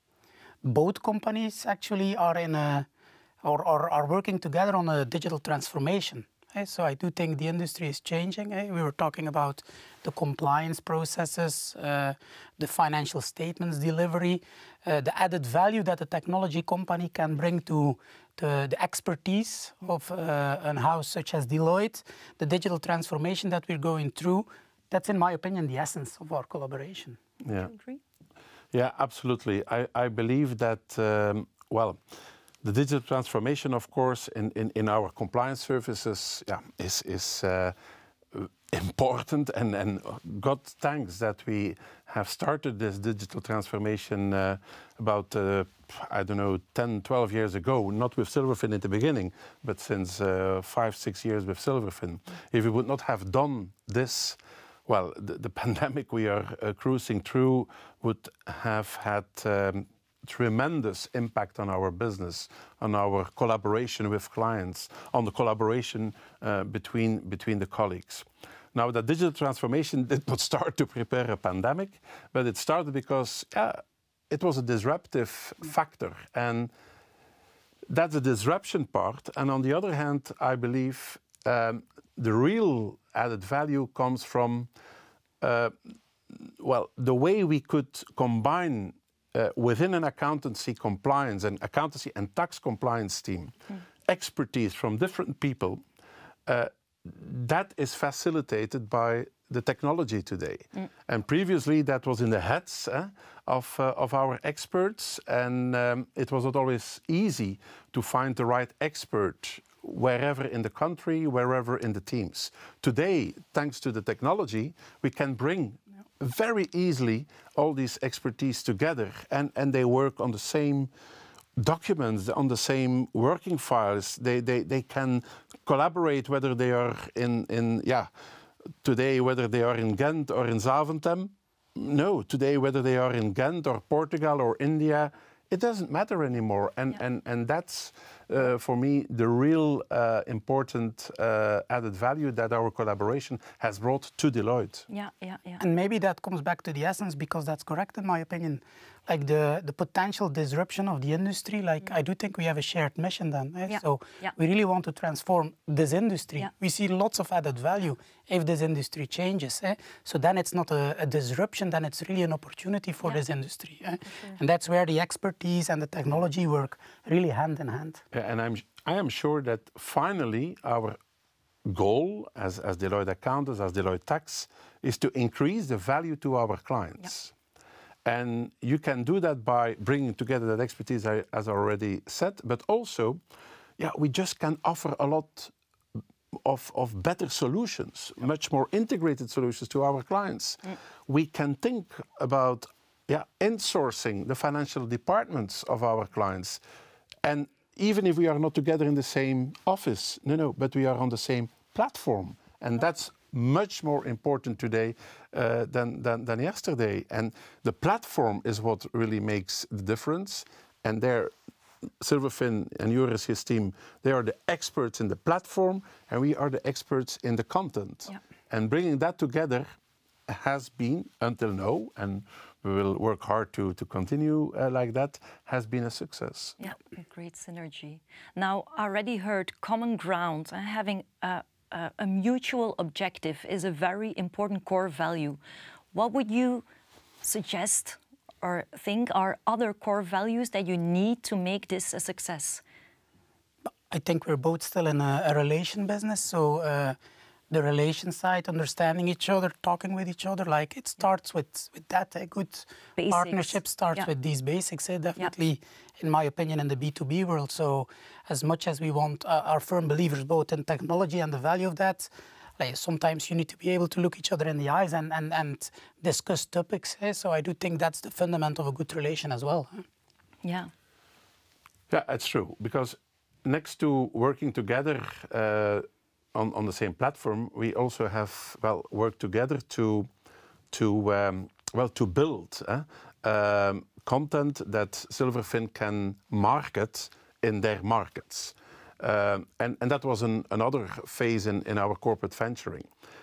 both companies actually are in a or, or are working together on a digital transformation. eh? So I do think the industry is changing. eh? We were talking about the compliance processes, uh, the financial statements delivery, uh, the added value that a technology company can bring to the, the expertise of uh, a house such as Deloitte, the digital transformation that we're going through. That's, in my opinion, the essence of our collaboration. Yeah. Agree? Yeah, absolutely. I, I believe that, um, well, the digital transformation, of course, in, in, in our compliance services yeah, is, is uh, important. And, and God thanks that we have started this digital transformation uh, about, uh, I don't know, 10, 12 years ago, not with Silverfin in the beginning, but since uh, five, six years with Silverfin. If we would not have done this, well, the, the pandemic we are uh, cruising through would have had um, tremendous impact on our business, on our collaboration with clients, on the collaboration uh, between, between the colleagues. Now, the digital transformation did not start to prepare a pandemic, but it started because yeah, it was a disruptive factor. And that's the disruption part. And on the other hand, I believe um, the real added value comes from, uh, well, the way we could combine uh, within an accountancy compliance and accountancy and tax compliance team expertise from different people. Uh, that is facilitated by the technology today. Mm. And previously, that was in the heads eh, of, uh, of our experts, and um, it was not always easy to find the right expert wherever in the country, wherever in the teams. Today, thanks to the technology, we can bring very easily all these expertise together and, and they work on the same documents on the same working files. They, they, they can collaborate whether they are in, in, yeah, today whether they are in Ghent or in Zaventem. No, today whether they are in Ghent or Portugal or India, it doesn't matter anymore. And, yeah. and, and that's uh, for me, the real uh, important uh, added value that our collaboration has brought to Deloitte. Yeah, yeah, yeah. And maybe that comes back to the essence because that's correct in my opinion. Like the, the potential disruption of the industry, like mm. I do think we have a shared mission then. Eh? Yeah. So yeah. we really want to transform this industry. Yeah. We see lots of added value if this industry changes. Eh? So then it's not a, a, disruption, then it's really an opportunity for this industry. Eh? Sure. And that's where the expertise and the technology work really hand in hand. Yeah, and I'm, I am sure that finally our goal as, as Deloitte Accountants, as Deloitte Tax, is to increase the value to our clients. And you can do that by bringing together that expertise, as I already said, but also, yeah, we just can offer a lot of, of better solutions, much more integrated solutions to our clients. Mm. We can think about yeah, insourcing the financial departments of our clients and even if we are not together in the same office, no, no, but we are on the same platform. And that's much more important today uh, than, than, than yesterday. And the platform is what really makes the difference. And there, Silverfin and Joris, his team, they are the experts in the platform, and we are the experts in the content. Yeah. And bringing that together has been, until now, and we will work hard to, to continue uh, like that, has been a success. Yeah, a great synergy. Now, I already heard common ground and having a, a, a mutual objective is a very important core value. What would you suggest or think are other core values that you need to make this a success? I think we're both still in a, a relation business, so uh, the relation side, understanding each other, talking with each other. Like it starts with with that. A good basics. partnership starts yeah. with these basics. Eh? Definitely, yeah. in my opinion, in the B two B world. So, as much as we want, uh, are firm believers both in technology and the value of that. Like sometimes you need to be able to look each other in the eyes and and and discuss topics. Eh? So I do think that's the fundament of a good relation as well. Yeah. Yeah, it's true because next to working together. Uh, on, on the same platform, we also have well worked together to to um, well to build eh, um, content that Silverfin can market in their markets, um, and and that was an, another phase in, in our corporate venturing,